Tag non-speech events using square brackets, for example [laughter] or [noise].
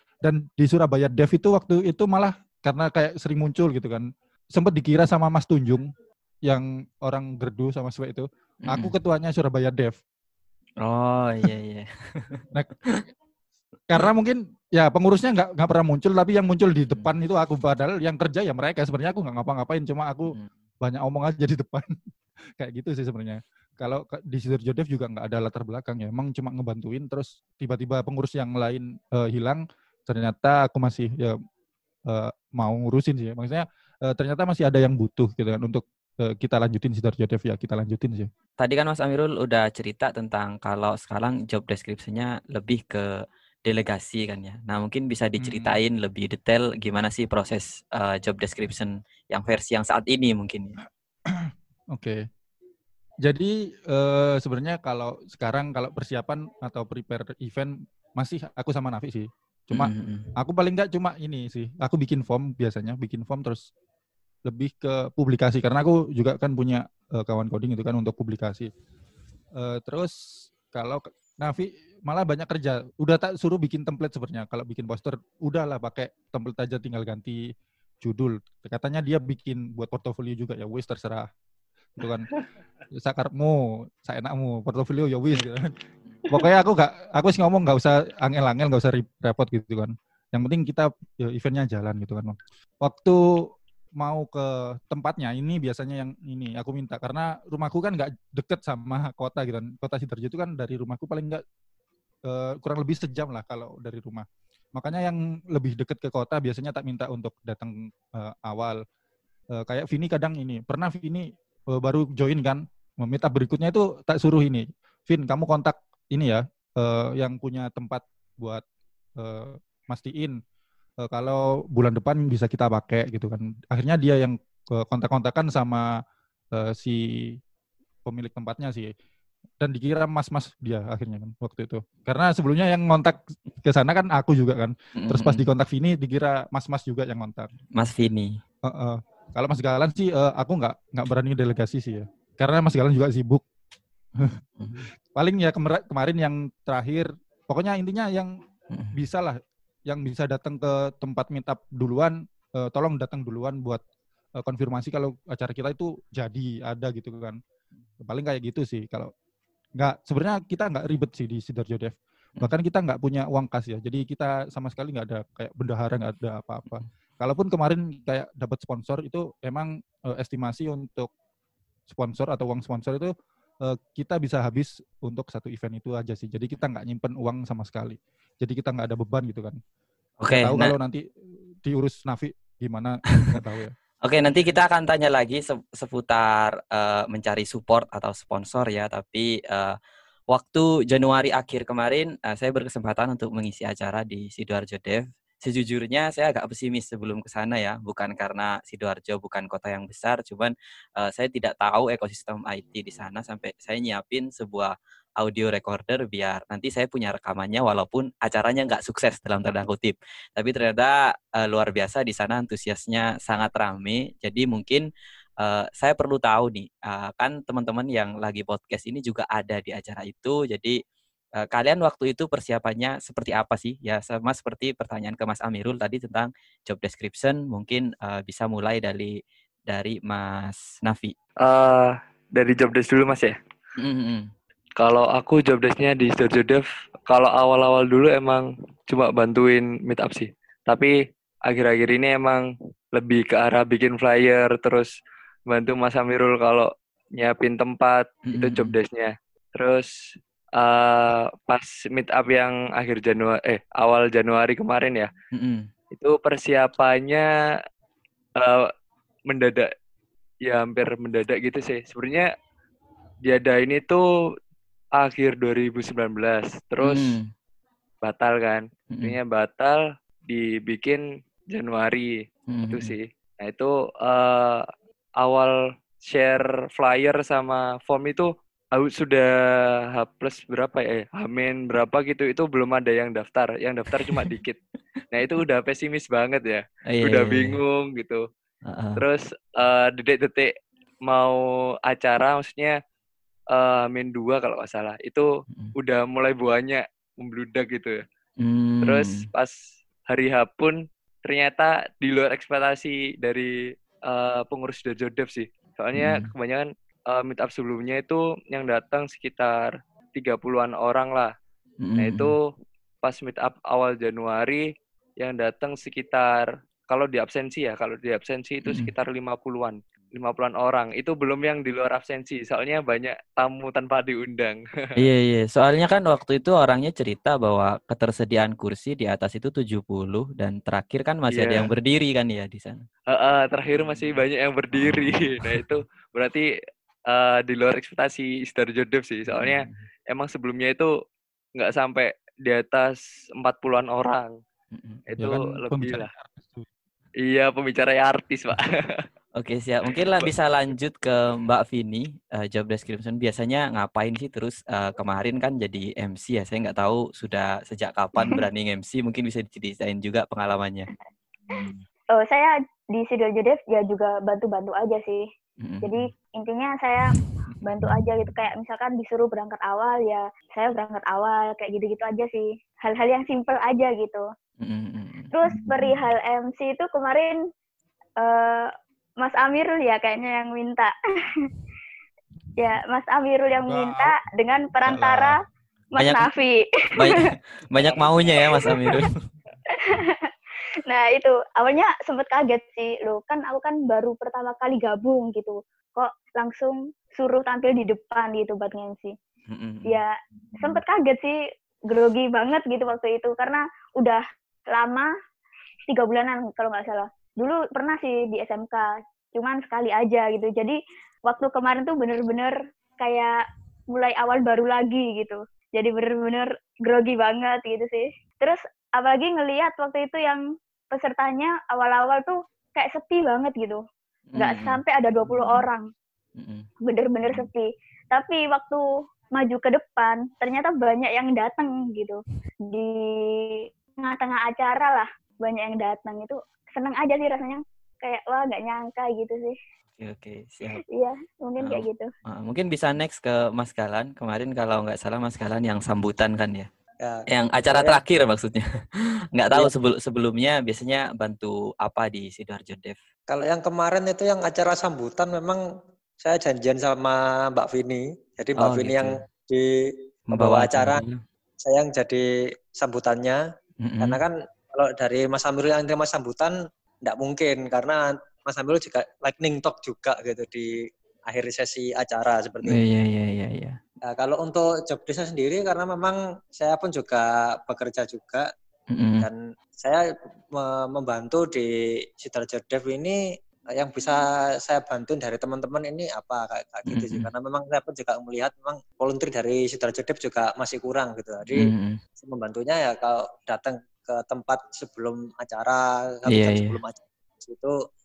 Dan di Surabaya Dev itu waktu itu malah karena kayak sering muncul gitu kan. Sempat dikira sama Mas Tunjung yang orang gerdu sama Swe itu. Hmm. Aku ketuanya Surabaya Dev. Oh iya iya. [laughs] nah, karena mungkin ya pengurusnya nggak nggak pernah muncul tapi yang muncul di depan itu aku padahal yang kerja ya mereka sebenarnya aku nggak ngapa-ngapain cuma aku hmm. banyak omong aja di depan [laughs] kayak gitu sih sebenarnya kalau di Sidir Jodev juga nggak ada latar belakang ya emang cuma ngebantuin terus tiba-tiba pengurus yang lain uh, hilang ternyata aku masih ya uh, mau ngurusin sih maksudnya uh, ternyata masih ada yang butuh gitu kan untuk kita lanjutin Sidir Jodev ya kita lanjutin sih tadi kan Mas Amirul udah cerita tentang kalau sekarang job deskripsinya lebih ke delegasi kan ya. Nah mungkin bisa diceritain hmm. lebih detail gimana sih proses uh, job description yang versi yang saat ini mungkin. Ya. [clears throat] Oke. Jadi uh, sebenarnya kalau sekarang kalau persiapan atau prepare event masih aku sama Nafi sih. Cuma mm-hmm. aku paling nggak cuma ini sih. Aku bikin form biasanya, bikin form terus lebih ke publikasi karena aku juga kan punya uh, kawan coding itu kan untuk publikasi. Uh, terus kalau Nafi malah banyak kerja. Udah tak suruh bikin template sebenarnya. Kalau bikin poster, udahlah pakai template aja tinggal ganti judul. Katanya dia bikin buat portofolio juga ya, wis terserah gitu kan [laughs] sakarmu saya enakmu portofolio ya wis gitu kan. pokoknya aku gak aku sih ngomong gak usah angel-angel gak usah repot gitu kan yang penting kita ya, eventnya jalan gitu kan waktu mau ke tempatnya ini biasanya yang ini aku minta. Karena rumahku kan nggak deket sama kota gitu kan. Kota sidoarjo itu kan dari rumahku paling nggak uh, kurang lebih sejam lah kalau dari rumah. Makanya yang lebih deket ke kota biasanya tak minta untuk datang uh, awal. Uh, kayak Vini kadang ini pernah Vini uh, baru join kan, meminta berikutnya itu tak suruh ini, Vin kamu kontak ini ya, uh, yang punya tempat buat uh, mastiin uh, kalau bulan depan bisa kita pakai gitu kan. Akhirnya dia yang kontak-kontakan sama uh, si pemilik tempatnya sih dan dikira mas-mas dia akhirnya kan waktu itu. Karena sebelumnya yang ngontak ke sana kan aku juga kan. Terus pas dikontak Vini dikira mas-mas juga yang ngontak. Mas Vini. Uh -uh. Kalau Mas Galan sih uh, aku nggak nggak berani delegasi sih ya. Karena Mas Galan juga sibuk. [laughs] Paling ya kemar kemarin yang terakhir, pokoknya intinya yang bisa lah, yang bisa datang ke tempat meetup duluan, uh, tolong datang duluan buat uh, konfirmasi kalau acara kita itu jadi ada gitu kan. Paling kayak gitu sih kalau nggak sebenarnya kita nggak ribet sih di Sidoarjo Dev. Bahkan kita nggak punya uang kas ya. Jadi kita sama sekali nggak ada kayak bendahara nggak ada apa-apa. Kalaupun kemarin kayak dapat sponsor itu emang uh, estimasi untuk sponsor atau uang sponsor itu kita bisa habis untuk satu event itu aja sih. Jadi kita nggak nyimpen uang sama sekali. Jadi kita nggak ada beban gitu kan. Oke. Okay, tahu nah, kalau nanti diurus Navi gimana [laughs] nggak tahu ya. Oke, nanti kita akan tanya lagi seputar uh, mencari support atau sponsor ya. Tapi uh, waktu Januari akhir kemarin, uh, saya berkesempatan untuk mengisi acara di Sidoarjo Dev sejujurnya saya agak pesimis sebelum ke sana ya, bukan karena Sidoarjo bukan kota yang besar, cuman uh, saya tidak tahu ekosistem IT di sana sampai saya nyiapin sebuah audio recorder biar nanti saya punya rekamannya walaupun acaranya nggak sukses dalam tanda kutip. Tapi ternyata uh, luar biasa di sana antusiasnya sangat ramai. Jadi mungkin uh, saya perlu tahu nih, uh, kan teman-teman yang lagi podcast ini juga ada di acara itu. Jadi kalian waktu itu persiapannya seperti apa sih? Ya sama seperti pertanyaan ke Mas Amirul tadi tentang job description, mungkin uh, bisa mulai dari dari Mas Nafi. Uh, dari job desk dulu Mas ya. Mm-hmm. Kalau aku job desknya di Studio Dev, kalau awal-awal dulu emang cuma bantuin meet up sih. Tapi akhir-akhir ini emang lebih ke arah bikin flyer, terus bantu Mas Amirul kalau nyiapin tempat, mm-hmm. itu job desknya. Terus uh, pas meet up yang akhir Januari eh awal Januari kemarin ya. Mm-hmm. Itu persiapannya uh, mendadak ya hampir mendadak gitu sih. Sebenarnya diada ini tuh akhir 2019 terus mm. batal kan. Akhirnya mm-hmm. batal dibikin Januari mm-hmm. itu sih. Nah, itu uh, awal share flyer sama form itu aku sudah H plus berapa ya? Hamin berapa gitu itu belum ada yang daftar. Yang daftar cuma [laughs] dikit. Nah itu udah pesimis banget ya. Oh, iya, udah iya, iya. bingung gitu. Uh-uh. Terus uh, detik-detik mau acara maksudnya uh, Hamin dua kalau nggak salah itu uh udah mulai banyak membludak gitu ya. Hmm. Terus pas hari H pun ternyata di luar ekspektasi dari uh, pengurus Dojo Dev sih. Soalnya hmm. kebanyakan uh, meet up sebelumnya itu yang datang sekitar 30-an orang lah. Mm. Nah, itu pas meet up awal Januari yang datang sekitar kalau di absensi ya, kalau di absensi itu mm. sekitar 50-an. 50-an orang. Itu belum yang di luar absensi. Soalnya banyak tamu tanpa diundang. [laughs] iya, iya. Soalnya kan waktu itu orangnya cerita bahwa ketersediaan kursi di atas itu 70 dan terakhir kan masih yeah. ada iya. yang berdiri kan ya di sana. Uh, uh, terakhir masih banyak yang berdiri. [laughs] nah, itu berarti uh, di luar ekspektasi Sidoarjo Dev sih. Soalnya hmm. emang sebelumnya itu nggak sampai di atas 40-an orang. Hmm. Itu ya kan, lebih lah. Iya, pembicara ya artis, Pak. [laughs] Oke siap. Mungkin lah bisa lanjut ke Mbak Vini. Uh, job description biasanya ngapain sih terus uh, kemarin kan jadi MC ya. Saya nggak tahu sudah sejak kapan [laughs] berani MC. Mungkin bisa diceritain juga pengalamannya. Oh saya di Sidoarjo Dev ya juga bantu-bantu aja sih. Mm-hmm. Jadi intinya saya bantu aja gitu kayak misalkan disuruh berangkat awal ya saya berangkat awal kayak gitu-gitu aja sih. Hal-hal yang simple aja gitu. Mm-hmm. Terus perihal MC itu kemarin uh, Mas Amirul ya kayaknya yang minta. [laughs] ya, Mas Amirul yang minta dengan perantara Mas banyak, Nafi. banyak, [laughs] banyak maunya ya Mas Amirul. [laughs] nah itu. Awalnya sempat kaget sih. Lo kan aku kan baru pertama kali gabung gitu. Kok langsung suruh tampil di depan gitu buat ngemsi ya sempat kaget sih. Grogi banget gitu waktu itu. Karena udah lama tiga bulanan kalau nggak salah. Dulu pernah sih di SMK cuman sekali aja gitu. Jadi waktu kemarin tuh bener-bener kayak mulai awal baru lagi gitu. Jadi bener-bener grogi banget gitu sih. Terus apalagi ngelihat waktu itu yang pesertanya awal-awal tuh kayak sepi banget gitu. Nggak mm -hmm. sampai ada 20 orang. Bener-bener sepi. Tapi waktu maju ke depan ternyata banyak yang datang gitu. Di tengah-tengah acara lah banyak yang datang itu seneng aja sih rasanya. Kayak wah nggak nyangka gitu sih. Oke oke siap. Iya mungkin uh, kayak gitu. uh, mungkin bisa next ke Mas Galan. Kemarin kalau nggak salah Mas Galan yang sambutan kan ya Ya, yang acara ya. terakhir maksudnya. [laughs] Nggak tahu ya. sebelum sebelumnya biasanya bantu apa di Sidoarjo Dev? Kalau yang kemarin itu yang acara sambutan memang saya janjian sama Mbak Vini. Jadi Mbak oh, Vini gitu. yang di membawa acara, saya yang jadi sambutannya. Mm -hmm. Karena kan kalau dari Mas Amir yang terima sambutan tidak mungkin karena Mas Amil juga lightning talk juga gitu di akhir sesi acara seperti itu. Iya iya iya iya. Nah, kalau untuk job desk sendiri karena memang saya pun juga bekerja juga mm-hmm. dan saya membantu di Sidoarjo Dev ini yang bisa saya bantu dari teman-teman ini apa kayak, kayak gitu sih karena memang saya pun juga melihat memang volunteer dari Sidoarjo Dev juga masih kurang gitu. Jadi mm-hmm. membantunya ya kalau datang ke tempat sebelum acara satu yeah, jam yeah. sebelum acara itu